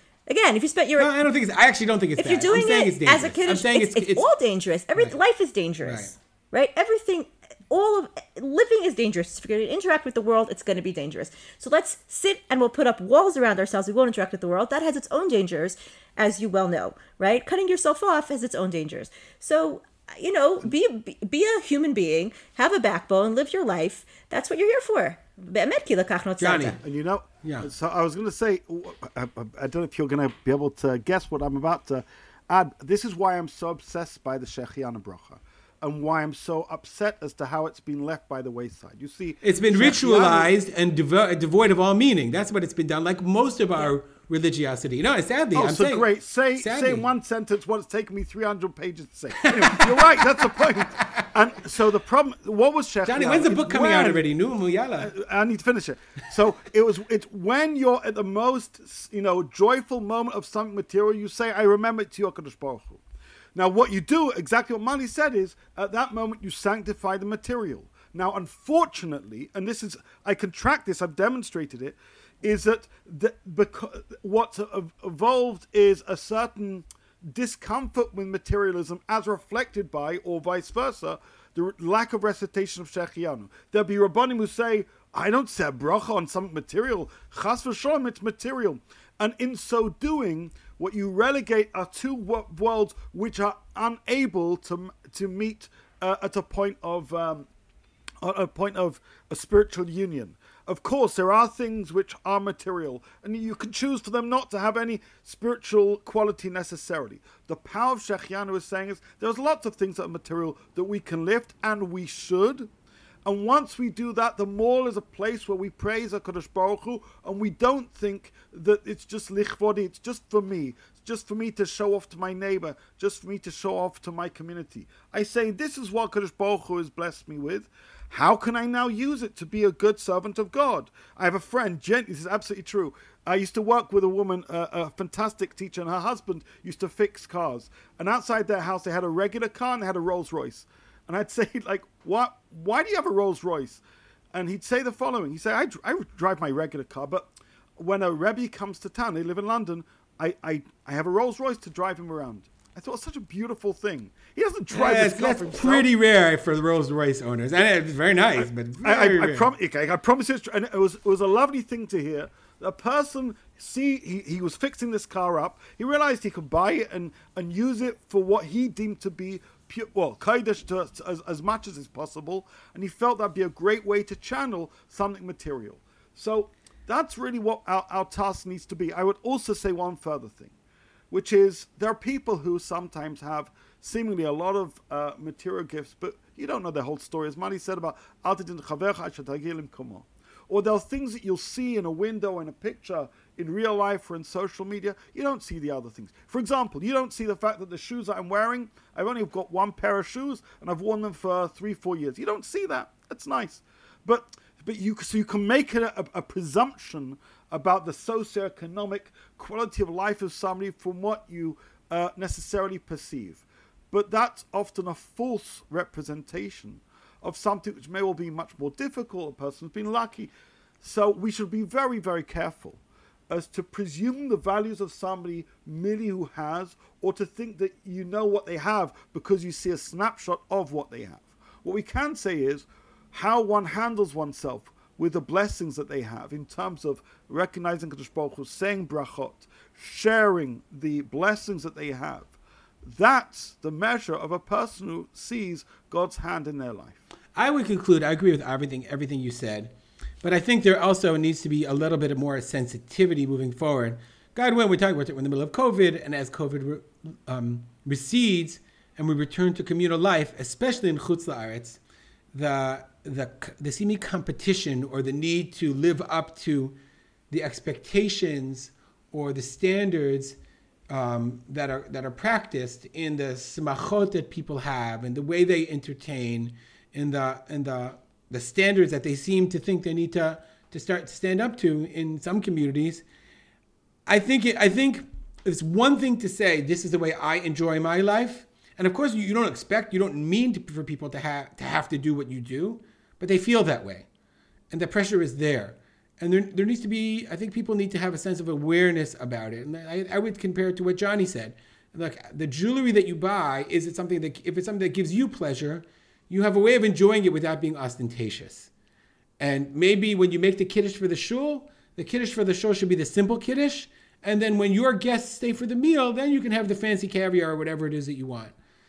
Again, if you spent your No, I don't think it's. I actually don't think it's if you're doing I'm saying it it's as a kid, I'm it's, saying it's, it's, it's, all dangerous. Every Right. life is dangerous, right. Everything, all of living is dangerous. If you're going to interact with the world, it's going to be dangerous. So let's sit and we'll put up walls around ourselves. We won't interact with the world. That has its own dangers, as you well know, right? Cutting yourself off has its own dangers. So you know, be be a human being, have a backbone, live your life. That's what you're here for. Johnny, and you know, yeah. So I was going to say, I, I don't know if you're going to be able to guess what I'm about to add. This is why I'm so obsessed by the Shehecheyanu Brocha and why I'm so upset as to how it's been left by the wayside. You see, it's been Shehecheyanu, ritualized and devo- devoid of all meaning. That's what it's been done, like most of our religiosity. No, sadly, Oh, I'm so saying, great. Say sadly. say one sentence what it's taken me 300 pages to say. Anyway, you're right. That's the point. And so the problem, what was Shehecheyanu? Johnny, when's the book coming out already? Nu Muyala. Uh, I need to finish it. So it was. It's when you're at the most, you know, joyful moment of something material. You say, "I remember it to your Kadosh Baruch Hu." Now, what you do, exactly what Mali said, is at that moment you sanctify the material. Now, unfortunately, and this is, I can track this. I've demonstrated it. Is that the, because what's evolved is a certain discomfort with materialism as reflected by, or vice versa, the lack of recitation of Shehecheyanu. There'll be Rabbanim who say, I don't say bracha on some material. Chas v'sholem, it's material. And in so doing, what you relegate are two worlds which are unable to, to meet uh, at a point of um, a point of a spiritual union. Of course, there are things which are material, and you can choose for them not to have any spiritual quality necessarily. The power of Shehecheyanu is saying is there's lots of things that are material that we can lift, and we should. And once we do that, the mall is a place where we praise HaKadosh Baruch Hu, and we don't think that it's just lichvodi, it's just for me. It's just for me to show off to my neighbor, just for me to show off to my community. I say, this is what Kadosh Baruch Hu has blessed me with. How can I now use it to be a good servant of God? I have a friend, Jen, this is absolutely true. I used to work with a woman, uh, a fantastic teacher, and her husband used to fix cars. And outside their house, they had a regular car and they had a Rolls Royce. And I'd say, like, what? Why do you have a Rolls Royce? And he'd say the following. He'd say, I, I drive my regular car, but when a Rebbe comes to town, they live in London, I, I, I have a Rolls Royce to drive him around. I thought it was such a beautiful thing. He doesn't drive That's, his car that's himself. pretty rare for the Rolls Royce owners. And it's very nice, but I, I, very I, prom- I promise you, and it was it was a lovely thing to hear. A person see he, he was fixing this car up. He realized he could buy it and and use it for what he deemed to be pure, well, to, to- as, as much as is possible, and he felt that'd be a great way to channel something material. So that's really what our, our task needs to be. I would also say one further thing which is there are people who sometimes have seemingly a lot of uh, material gifts, but you don't know the whole story. As Mani said about "Al tidin chavecha asher tagil im or there are things that you'll see in a window, in a picture, in real life or in social media. You don't see the other things. For example, you don't see the fact that the shoes that I'm wearing, I've only got one pair of shoes and I've worn them for three, four years. You don't see that. That's nice. But but you so you can make a, a, a presumption about the socioeconomic quality of life of somebody from what you uh, necessarily perceive. But that's often a false representation of something which may well be much more difficult. A person's been lucky. So we should be very, very careful. as to presume the values of somebody merely who has, or to think that you know what they have because you see a snapshot of what they have. What we can say is how one handles oneself with the blessings that they have in terms of recognizing Kadosh Baruch Hu, saying brachot, sharing the blessings that they have. That's the measure of a person who sees God's hand in their life. I would conclude. I agree with everything everything you said, but I think there also needs to be a little bit more sensitivity moving forward. God willing, we're talking about it. We're in the middle of COVID, and as COVID um, recedes and we return to communal life, especially in Chutz La'aretz, the the the seeming competition or the need to live up to the expectations or the standards um, that are that are practiced in the smachot that people have and the way they entertain in the in the the standards that they seem to think they need to to start to stand up to in some communities. I think it, I think it's one thing to say this is the way I enjoy my life, and of course you, don't expect you don't mean to, for people to have to have to do what you do, but they feel that way, and the pressure is there. And there, there needs to be i think people need to have a sense of awareness about it. And i, I would compare it to what johnny said. Look the jewelry that you buy is it something that if it's something that gives you pleasure you have a way of enjoying it without being ostentatious. And maybe when you make the kiddush for the shul the kiddush for the shul should be the simple kiddush and then when your guests stay for the meal then you can have the fancy caviar or whatever it is that you want